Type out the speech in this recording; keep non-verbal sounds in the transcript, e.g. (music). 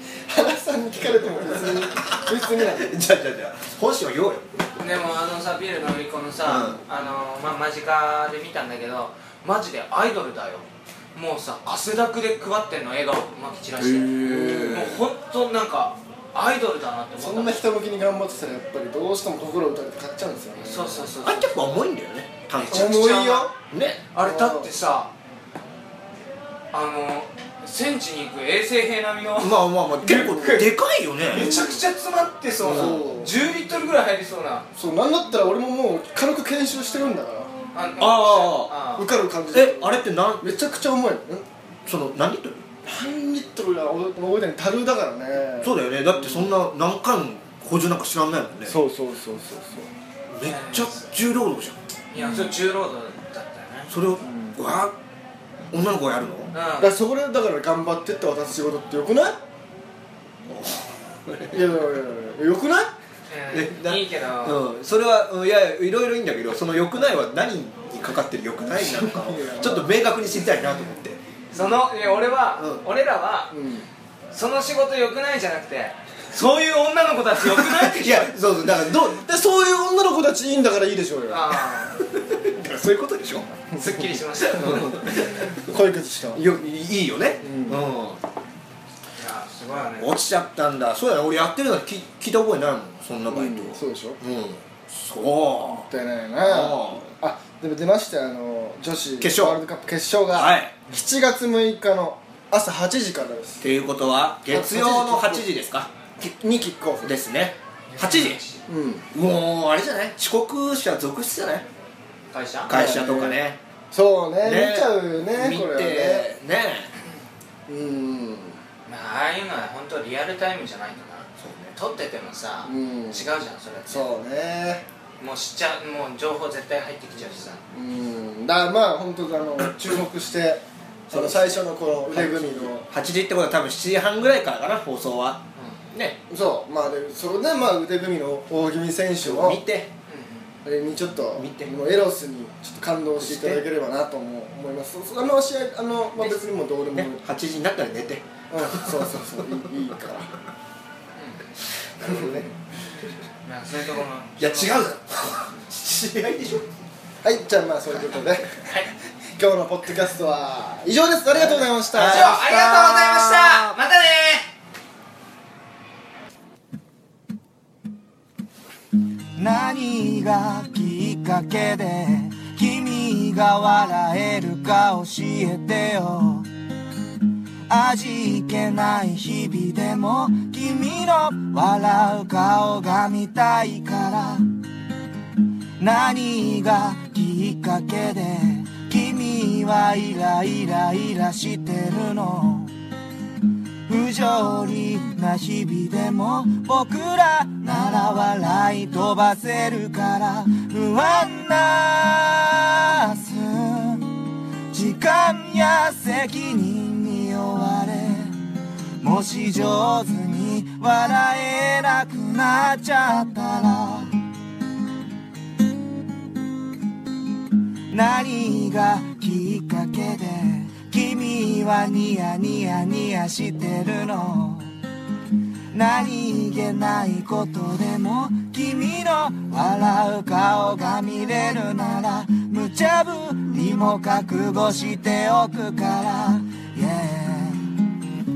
原さんに聞かれても別に別に (laughs) なんでじゃあじゃあじゃあ本心を言おうよでもあのさビールの売り子のさ、あのまあ、間近で見たんだけどマジでアイドルだよもうさ汗だくで配ってんの笑顔まき散らしてもへーう本当なんかアイドルだなって思ったそんなひたむきに頑張ってたらやっぱりどうしても心打たれて買っちゃうんですよねそうそうそうあれ結構重いんだよね単めちゃくちゃ重いよねあれだってさあの戦地に行く衛生兵並みのまあまあまあ結構でかいよねめちゃくちゃ詰まってそうなそう10リットルぐらい入りそうなそうなんだったら俺ももう軽く研修してるんだからあのあ受かる感じえあれってなんめちゃくちゃ重いのんその何リットル何リットルが覚えてない樽だからねそうだよねだってそんな何回も補充なんか知らんないもんねそうそうそうそうそうめっちゃ重労働じゃんいやそれ重労働だったよねそれをんわー女の子がやるのうだからんそこでだから頑張ってって渡す仕事ってよくないいやいやいやいやよくないえうなんいいけど、うん、それはうんいやいろいろいいんだけどその良くないは何にかかってる良くないなのかを (laughs) いやちょっと明確に知りたいなと思って (laughs) そのいや俺は、う俺らはうんその仕事良くないじゃなくてそういう女の子たち良くないって (laughs) いやそうそうだからどうでそういう女の子たちいいんだからいいでしょうよあだからそういうことでしょあすっきりしましたい解決したよいいよねうんやすごいよね落ちちゃったんだそうだね俺やってるの聞聞いた覚えないもんそんなバイトうんそうでしょもうんそったいないなああでも出ましたよあの女子決勝ワールドカップ決勝うが、はい7月6日の朝8時からですっていうことは月曜の8時ですかにキックオフですね8時うんもうあれじゃない遅刻者続出じゃない会社会社とかねそうねね見ちゃうよね見これはてねねうんまあああいうのは本当リアルタイムじゃないとなそう撮っねててもさ、うん違うじゃんそれそうねもう知っちゃうもう情報絶対入ってきちゃうしさうんだからまあ本当あの注目してその最初のこの腕組みの8時ってことは多分7時半ぐらいからかな放送はねそうまあでそれでまあ腕組みの大気味選手見のてあれにちょっと見てもうエロスにちょっと感動していただければなとも思いますそそあの試合あの、まあ、別にもうどうでもいい、ね8時になったら寝てうん、そうそうそういいいいからなるほどねうん、まあそういうところもいや違 (laughs) うだろ知り合いでしょはいじゃあまあそういうことで (laughs) 今日のポッドキャストは以上ですありがとうございました、はい以上ありがとうございましたまたね何がきっかけで君が笑えるか教えてよ味気ない日々でも君の笑う顔が見たいから何がきっかけで君はイライライラしてるの不条理な日々でも僕らなら笑い飛ばせるから不安な明日時間や責任に追われもし上手に笑えなくなっちゃったら何がきっかけで君はニヤニヤニヤしてるの何気ないことでも君の笑う顔が見れるなら無茶ぶりも覚悟しておくから Yeah